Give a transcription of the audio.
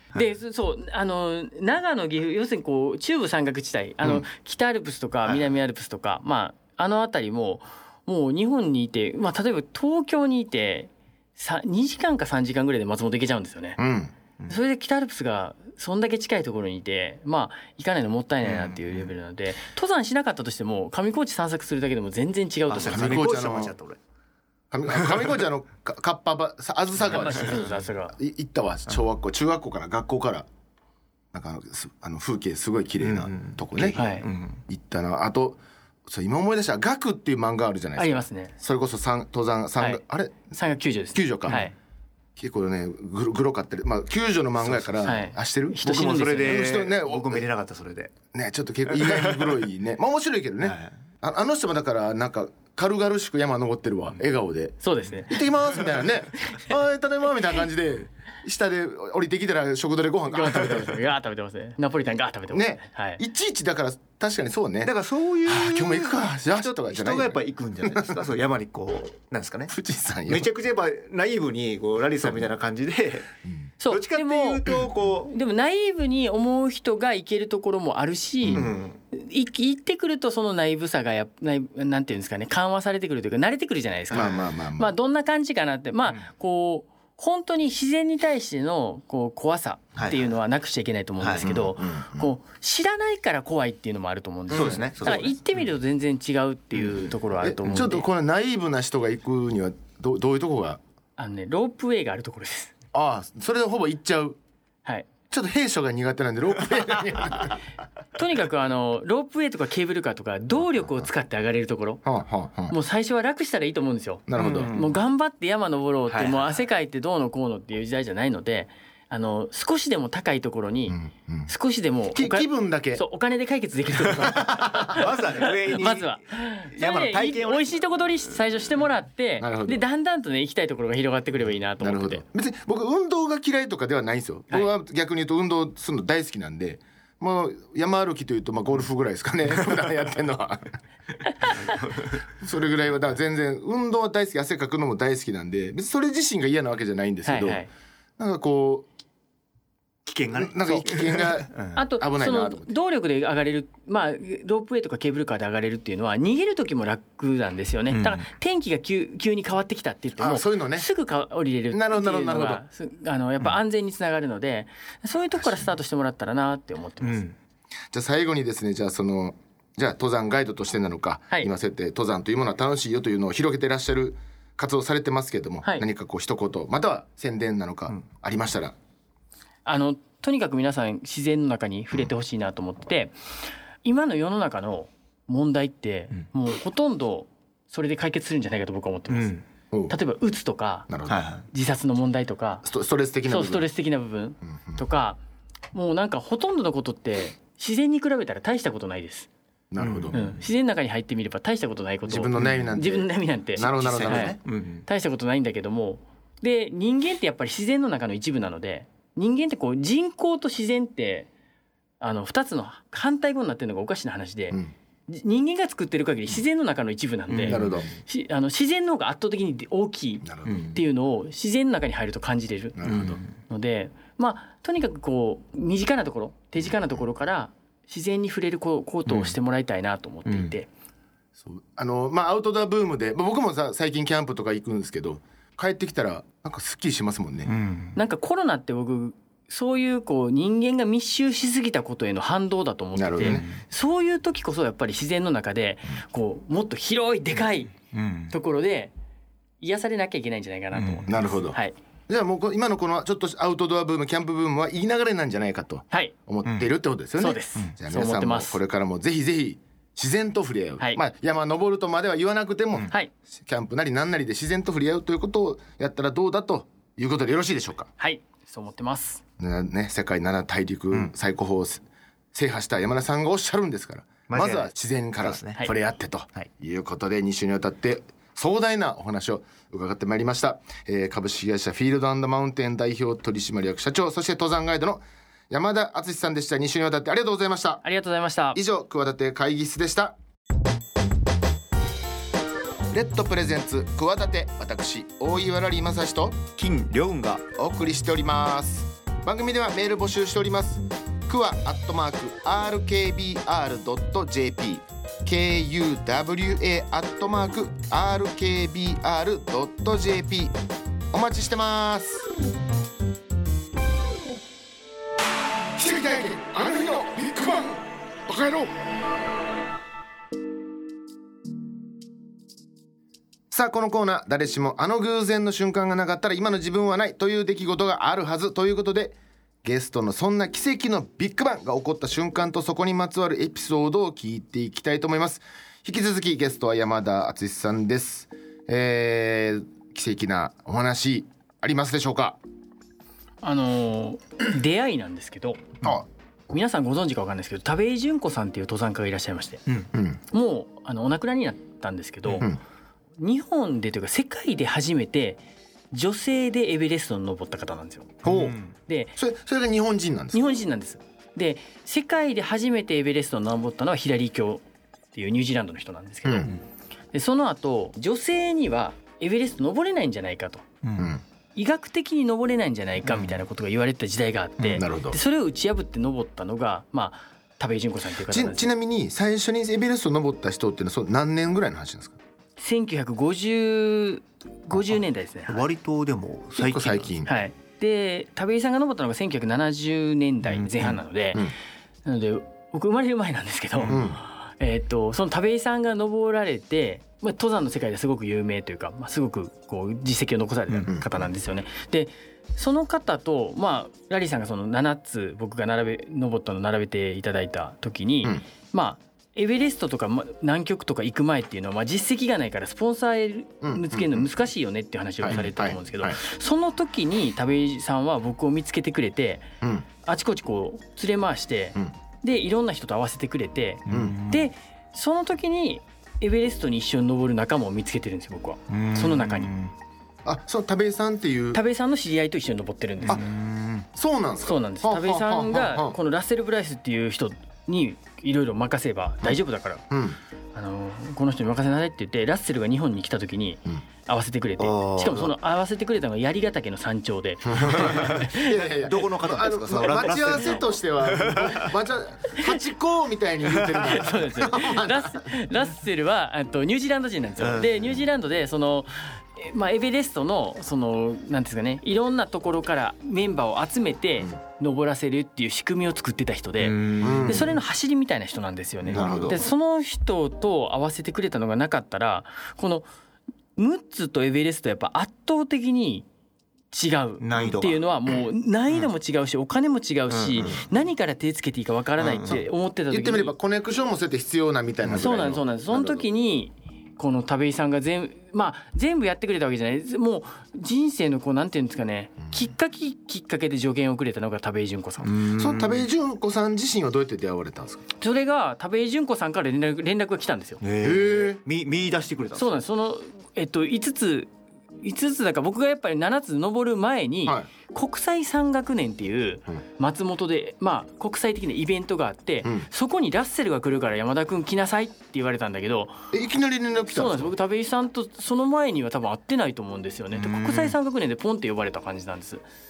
でそそうあの長野岐阜要するにこう中部山岳地帯あの、北アルプスとか南アルプスとか、まああの辺りももう日本にいて、まあ、例えば東京にいてさ2時間か3時間ぐらいで松本行けちゃうんですよね。うんそれで北アルプスがそんだけ近いところにいてまあ行かないのもったいないなっていうレベルなので、登山しなかったとしても上高地散策するだけでも全然違うと思うんですよ上高地の間違った俺上上高地あのかかっぱばさあずさ川まあでそうすそうそう朝がい行ったわ小学校中学校から学校からなんかあのすあの風景すごい綺麗なうんとこね、はい、うん行ったなあとそう今思い出した「ガク」っていう漫画あるじゃないあでりすかますね。それこそ山登山山岳、はいあれ山岳救助です、救助かはい。結構ねグログロかったりまあ救助の漫画やからそうそうはいあしてる人死僕ぬもんそですれよね人ねで僕見れなかったそれでねちょっと結構意外にグロ いねまあ面白いけどね、はいああの人もだからなんか軽々しく山登ってるわ笑顔でそうですね。行ってきますみたいな ね「あーただいま」みたいな感じで下で降りてきたら食堂でご飯ガがー食べてますね。ガー食べてますね。ナポリタンガー食べてますねね。、はい。いちいちだから確かにそうねだからそういうあー今日も行くかじゃあ人とかじゃない人がやっぱ行くんじゃないですかそう山にこうなんですかね富士山よめちゃくちゃやっぱナイーブにこうラリーさんみたいな感じでそどっう。ちかっていでもう、とこでもナイーブに思う人が行けるところもあるし、ううんい行ってくるとそのナイーブさがやないなんていうんですかね緩和されてくるというか慣れてくるじゃないですか。 まあまあまあままああどんな感じかなってまあこう本当に自然に対してのこう怖さっていうのはなくちゃいけないと思うんですけどうんうんうんこう知らないから怖いっていうのもあると思うんですよそうですねだからそうです行ってみると全然違うっていうところはあえると思うんちでょっとこのナイーブな人が行くにはどどういうとこがあのねロープウェイがあるところです。ああそれでほぼ行っちゃうはい。ちょっと兵所が苦手なんでロープウェイ が苦手はとにかくあのロープウェイとかケーブルカーとか動力を使って上がれるところあはあはあもう最初は楽したらいいと思うんですよ。なるほど、うんもう頑張って山登ろうって、はいはいもはいう汗かいてどうのこうのっていう時代じゃないのであの少しでも高いところに、うんうん少しでもきおか気分だけそうお金で解決できるところまずはね上 にまずは山の体験をそれでいい美ね味しいとこ取り最初してもらってなるほどでだんだんとね行きたいところが広がってくればいいなとなるほ思ってどて別に僕運動が嫌いとかではないんですよ、はい僕は逆に言うと運動するの大好きなんでもう山歩きというとまあゴルフぐらいです かね普段やってんのはそれぐらいはだから全然運動は大好き汗かくのも大好きなんで別にそれ自身が嫌なわけじゃないんですはけいど、はい、なんかこ危険がねうなんか危険があと危ないそなのと思って動力で上がれる、まあ、ロープウェイとかケーブルカーで上がれるっていうのは逃げる時も楽なんですよね、うんだから天気が急急に変わってきたって言ってもあそういうのねすぐか降りれるっていうなるほどなるほのどながすあのやっぱ安全につながるので、そういうとこからスタートしてもらったらなって思ってうます。んじゃあ最後にですねじゃあそのじゃあ登山ガイドとしてなのか、はい今そうやって登山というものは楽しいよというのを広げていらっしゃる活動されてますけども、はい何かこう一言または宣伝なのかありましたら、あのとにかく皆さん自然の中に触れてほしいなと思ってて今の世の中の問題ってもうほとんどそれで解決するんじゃないかと僕は思ってうます。んおう例えばうつとかなるほど、はいは自殺の問題とかストストレス的な部そう分ストレス的な部分うんうんとかもうなんかほとんどのことって自然に比べたら大したことないです、なるほど、ううん自然の中に入ってみれば大したことないこと自分の悩みなんて自分の悩みなんてなるほどなるほどいなるほはいどうんうん大したことないんだけどもで人間ってやっぱり自然の中の一部なので人間ってこう人口と自然ってあの2つの反対語になってるのがおかしな話で、うんじ人間が作ってる限り自然の中の一部なんで、うんなるほどしあの自然の方が圧倒的に大きいっなるほうどんていうのを自然の中に入ると感じれるなるほど、のでまあとにかくこう身近なところ手近なところから自然に触れるこうことをしてもらいたいなと思っていて、そうあのまあアウトドアブームで、まあ、僕もさ最近キャンプとか行くんですけど帰ってきたらなんかすっきりしますもんね、うんなんかコロナって僕そういうこう人間が密集しすぎたことへの反動だと思ってなるほて、どねそういう時こそやっぱり自然の中でこうもっと広いでかいうんところで癒されなきゃいけないんじゃないかなと思って、なるほど、はいじゃあもうこ今のこのちょっとアウトドアブームキャンプブームは言いながらなんじゃないかとはい思っているってことですよね、そうです、じゃあそう皆思っさてんまもすこれからもぜひぜひ自然と触れ合う、はいまあ、山登るとまでは言わなくても、はいキャンプなりなんなりで自然と触れ合うということをやったらどうだということでよろしいでしょうかはいそう思ってますなね、世界七大陸最高峰を制覇した山田さんがおっしゃるんですから、間違まいなずいは自然からそうですね触れ合ってとはいいうことで2週にわたって壮大なお話を伺ってまいりました、えー株式会社フィールドマウンテン代表取締役社長そして登山ガイドの山田敦さんでした2週にわたってありがとうございましたありがとうございました以上企て会議室でしたレッドプレゼンツ企て私大岩良理正史と金良雲がお送りしております番組ではメール募集しておりますくわアットマーク RKBR.jp KUWA アットマーク RKBR.jp お待ちしてます奇跡体験あの日のビッグバンバカ野郎さあこのコーナー誰しもあの偶然の瞬間がなかったら今の自分はないという出来事があるはずということでゲストのそんな奇跡のビッグバンが起こった瞬間とそこにまつわるエピソードを聞いていきたいと思います引き続きゲストは山田敦さんですえー、奇跡なお話ありますでしょうかあのー出会いなんですけどあ皆さんご存知かわかんないですけど田部井淳子さんっていう登山家がいらっしゃいましてうんもうあのお亡くなりになったんですけど、うん日本でというか世界で初めて女性でエベレストに登った方なんですよ。ほう、うんでそれそれが日本人なんです日か本人なんです。で世界で初めてエベレストに登ったのはヒラリー教っていうニュージーランドの人なんですけど、うんでその後女性にはエベレスト登れないんじゃないかとううんん医学的に登れないんじゃないかみたいなことが言われてた時代があって、なるほどでそれを打ち破って登ったのがまあ田部井淳子さんという方なんちですちなみに最初にエベレスト登った人っていうのはそう何年ぐらいの話なんですか1950 50年代ですね。はい割とでも結最構近最近、はい、で田部井さんが登ったのが1970年代前半なので、うんなので僕生まれる前なんですけど、うんえー、とその田部井さんが登られて、まあ、登山の世界ですごく有名というか、まあ、すごくこう実績を残された方なんですよね。でその方と、まあ、ラリーさんがその7つ僕が並べロボットの並べていただいた時に、うんまあエベレストとかま南極とか行く前っていうのは、まあ、実績がないからスポンサー見つけるの難しいよねっていう話をされたと思うんですけどはいはいその時に田部井さんは僕を見つけてくれてうんあちこちこう連れ回してうんでいろんな人と会わせてくれてうんでその時にエベレストに一緒に登る仲間を見つけてるんですよ僕は。その中にあその田部井さんっていう田部井さんの知り合いと一緒に登ってるんですあそうなんですかそうなんですはあ田部井はさんあはあはがあこのラッセル・ブライスっていう人にいろいろ任せば大丈夫だから、うんあのこの人に任せなさいって言ってラッセルが日本に来た時にうん会わせてくれて、あーしかもその会わせてくれたのが槍ヶ岳の山頂でいやいやいやどこの方あでのすかその待ち合わせとしては 待ち合わせ八甲みたいに言ってるんだよそうですよラッラッセルはえっとニュージーランド人なんですよ。うんでニュージーランドでそのえまあ、エベレストのそのなんですかねいろんなところからメンバーを集めて登らせるっていう仕組みを作ってた人で、うんでそれの走りみたいな人なんですよね。なるほどでその人と合わせてくれたのがなかったらこのムッツとエベレストやっぱ圧倒的に違う難易度っがていうのはもう難易度も違うしお金も違うし何から手つけていいかわからないって思ってた言時にってみればコネクションもそうやって必要なみたいなぐらそいうなんでのすそうなんですその時にこの田部井さんが全,、まあ、全部やってくれたわけじゃないですもう人生のこうなんていうんですかねきっかけきっかけで助言をくれたのが田部井純子さんその田部井純子さん自身はどうやって出会われたんですかそれが田部井純子さんから連絡連絡が来たんですよ。へええ見見出してくれたそううなんですそのえっと5つ5つだから僕がやっぱり7つ登る前に、はい国際山学年っていううん松本で、まあ、国際的なイベントがあって、うんそこにラッセルが来るから山田君来なさいって言われたんだけどえいきなり連絡来たそうんなでんですすか僕田部井さんとその前には多分会ってないと思うんですよねで国際山学年でポンって呼ばれた感じなんです